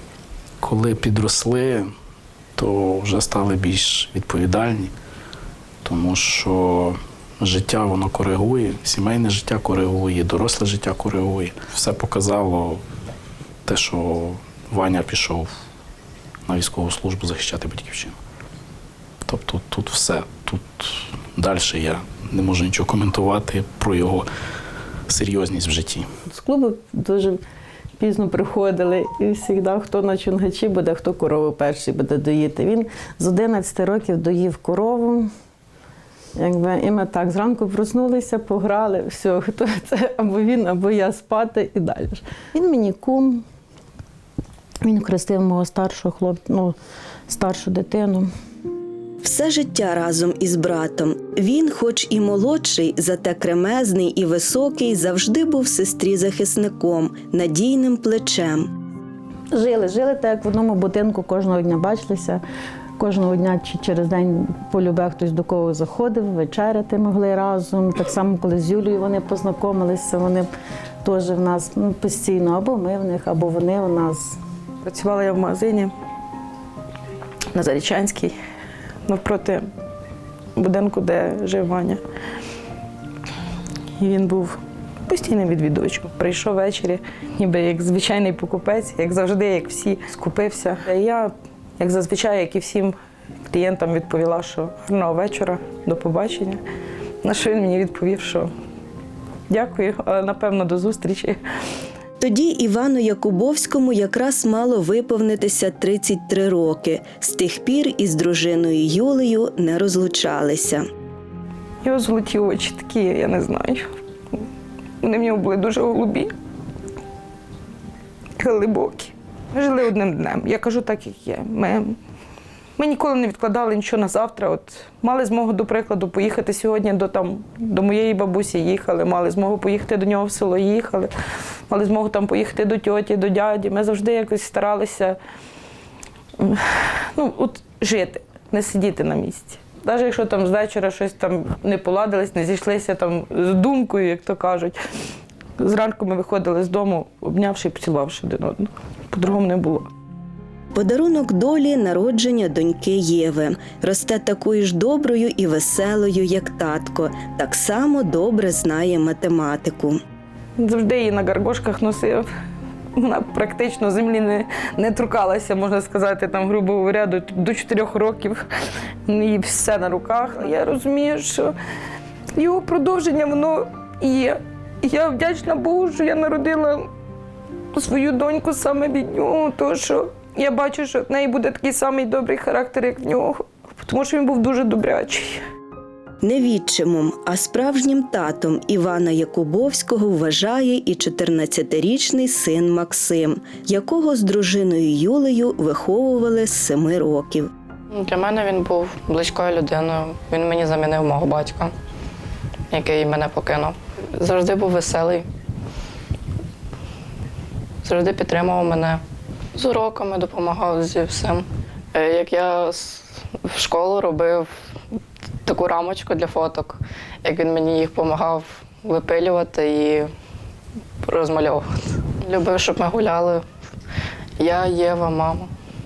коли підросли, то вже стали більш відповідальні. тому що життя воно коригує, сімейне життя коригує, доросле життя коригує. Все показало те, що Ваня пішов на військову службу захищати батьківщину. Тобто тут все, тут далі я не можу нічого коментувати про його серйозність в житті. З клубу дуже пізно приходили, і завжди хто на чунгачі буде, хто корову перший буде доїти. Він з 11 років доїв корову. Якби, і ми так зранку проснулися, пограли, все, хто це або він, або я спати і далі. Він мені кум. Він хрестив мого старшого хлопця, ну, старшу дитину. Все життя разом із братом. Він, хоч і молодший, зате кремезний і високий, завжди був сестрі захисником, надійним плечем. Жили, жили так, як в одному будинку кожного дня бачилися. Кожного дня чи через день полюбе хтось до кого заходив, вечеряти могли разом. Так само, коли з Юлією вони познайомилися, вони теж в нас ну, постійно або ми в них, або вони в нас. Працювала я в магазині на Зарічанській, навпроти будинку, де жив Ваня. І він був постійним відвідувачем. Прийшов ввечері, ніби як звичайний покупець, як завжди, як всі, скупився. Я, як зазвичай, як і всім клієнтам, відповіла, що гарного вечора, до побачення. На що він мені відповів, що дякую, але напевно до зустрічі. Тоді Івану Якубовському якраз мало виповнитися 33 роки. З тих пір із дружиною Юлею не розлучалися. Його золоті очі такі, я не знаю. Вони в нього були дуже голубі, глибокі. Ми жили одним днем. Я кажу так, як є. Ми, ми ніколи не відкладали нічого на завтра. От мали змогу, до прикладу, поїхати сьогодні до, там, до моєї бабусі, їхали, мали змогу поїхати до нього в село, їхали, мали змогу там поїхати до тьоті, до дяді. Ми завжди якось старалися ну, от, жити, не сидіти на місці. Навіть якщо там з вечора щось там не поладились, не зійшлися там з думкою, як то кажуть. Зранку ми виходили з дому, обнявши і поцілувавши один одного. По-другому не було. Подарунок долі народження доньки Єви. Росте такою ж доброю і веселою, як татко. Так само добре знає математику. Завжди її на гаргошках носив. Вона практично землі не, не торкалася, можна сказати, там, грубо говоря, до, до 4 років. Неї все на руках. Я розумію, що його продовження воно є. Я вдячна Богу, що я народила свою доньку саме від нього, тому що я бачу, що в неї буде такий самий добрий характер, як в нього, тому що він був дуже добрячий. Не відчимом, а справжнім татом Івана Якубовського вважає і 14-річний син Максим, якого з дружиною Юлею виховували з семи років. Для мене він був близькою людиною. Він мені замінив мого батька, який мене покинув. Завжди був веселий. Завжди підтримував мене з уроками, допомагав зі всім. Е, Як я в школу робив таку рамочку для фоток, як він мені їх допомагав випилювати і розмальовувати. Любив, щоб ми гуляли. Я, Єва, мама.